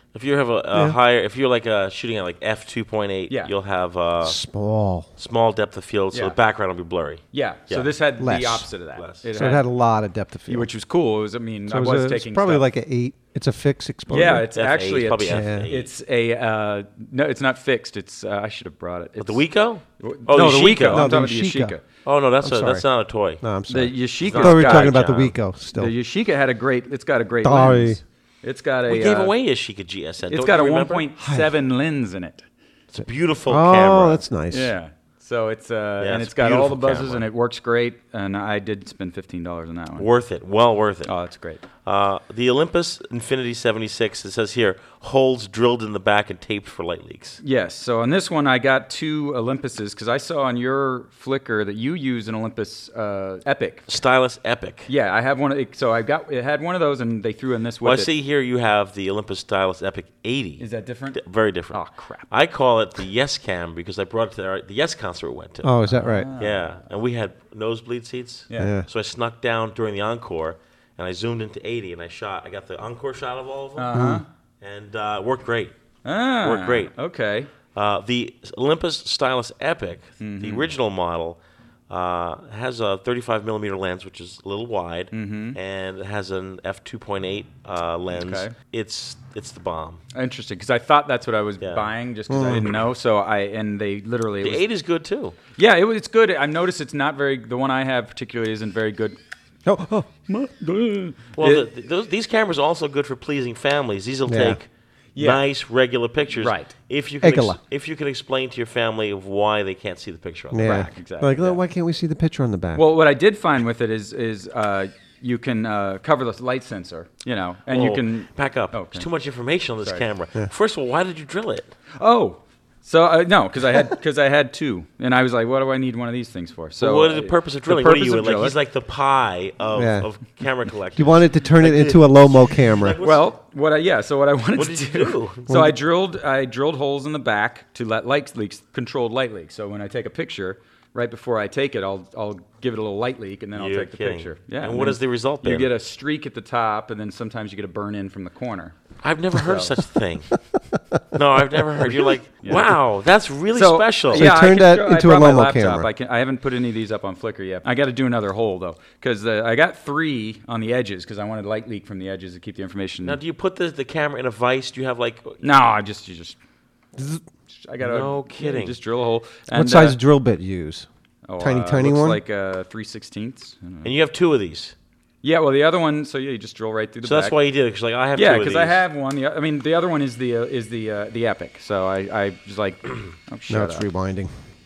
If you have a, a higher, if you're like uh, shooting at like f two point eight, Yeah. you'll have uh, Small. small depth of field, so Yeah. the background will be blurry. Yeah. Yeah. So this had Less. the opposite of that. Less. So it had a lot of depth of field. which was cool. It was. I mean, So I it was a- it's taking probably stuff. like an eight. It's a fixed exposure. Yeah, it's F8, actually a probably t- F8. It's a uh, no, it's not fixed. It's uh, I should have brought it. It's, The Wico? Oh, Oh, no, the Yashica. Wico. No, I'm the talking about the Yashica. Yashica. Oh no, that's I'm a, that's sorry. not a toy. no, I'm sorry. The Yashica. I thought we were guy, talking about the John. Wico still. Oh, The Yashica had a great. It's got a great Sorry. lens. It's got a. We gave uh, away Yashica GSN. It's don't got a you remember? 1.7 lens in it. It's a beautiful oh, camera. that's nice. Yeah. So it's uh, Yeah, and it's it's got all beautiful the buzzes camera. and it works great. And I did spend fifteen dollars on that one. worth it. Well worth it. Oh, that's great. Uh, the Olympus Infinity 76, it says here, holes drilled in the back and taped for light leaks. Yes. So on this one, I got two Olympuses because I saw on your Flickr that you use an Olympus uh, Epic. Stylus Epic. Yeah, I have one. of- So I got it had one of those, and they threw in this with Well, I it. see here you have the Olympus Stylus Epic 80. Is that different? D- very different. Oh, crap. I call it the Yes Cam because I brought it to the, the Yes concert we went to. Oh, is that right? Yeah, and we had nosebleed seats. Ah, Yeah. Yeah. So I snuck down during the encore, and I zoomed into 80, and I shot. I got the encore shot of all of them, and uh, it worked great. Uh-huh. Ah, Worked great. Okay. Uh, the Olympus Stylus Epic, Mm-hmm. the original model, uh, has a 35 millimeter lens, which is a little wide, and it has an f 2.8 uh, lens. Mm-hmm. Okay. It's it's the bomb. Interesting, because I thought that's what I was Yeah. buying, just because I didn't know. So I and they literally. it The was- 8 is good too. yeah, it, was- it's good. I noticed it's not very. The one I have particularly isn't very good. Oh, oh. Well, It- the, those, these cameras are also good for pleasing families. These will Yeah. take Yeah. nice, regular pictures. Right. If you can ex- Egala. if you can explain to your family of why they can't see the picture on the Yeah. back. exactly, Like, oh, yeah. why can't we see the picture on the back? Well, what I did find with it is is uh, you can uh, cover the light sensor, you know, and you Whoa, can Oh, Oh, back up. Okay. There's too much information on this Sorry. camera. First of all, why did you drill it? Oh, so uh, no, because I had because I had two, and I was like, what do I need one of these things for? So uh, what is the purpose of drilling? The what are purpose you of in? Like, drilling- he's like the pie of, Yeah. of camera collectors. you wanted to turn it into a low-mo camera. Like, what's- Well, what I yeah, so what I wanted What to did do, you do? so I drilled I drilled holes in the back to let light leaks controlled light leaks. So when I take a picture, right before I take it, I'll I'll give it a little light leak and then I'll You're take the kidding. picture. Yeah. And what then is the result You then? get a streak at the top, and then sometimes you get a burn in from the corner. I've never heard of such a thing. no, I've never heard. You're like, wow, that's really So, special. you I turned can that show- I into a brought my Lomo laptop. camera. I, can, I haven't put any of these up on Flickr yet. I got to do another hole though, because uh, I got three on the edges because I wanted light leak from the edges to keep the information. Now, do you put the, the camera in a vise? Do you have like no, I just you just. I gotta No kidding. Just drill a hole. what And, size uh, drill bit you use? Oh, Tiny, uh, tiny looks one? Like uh, three sixteenths. And you have two of these. Yeah. Well, the other one. So yeah, you just drill right through the. So that's back. why you did it. Cause like I have Yeah, two of because these. I have one. The, o- I mean, the other one is the uh, is the uh, the epic. So I I was like, oh, No, shut it's up. rewinding.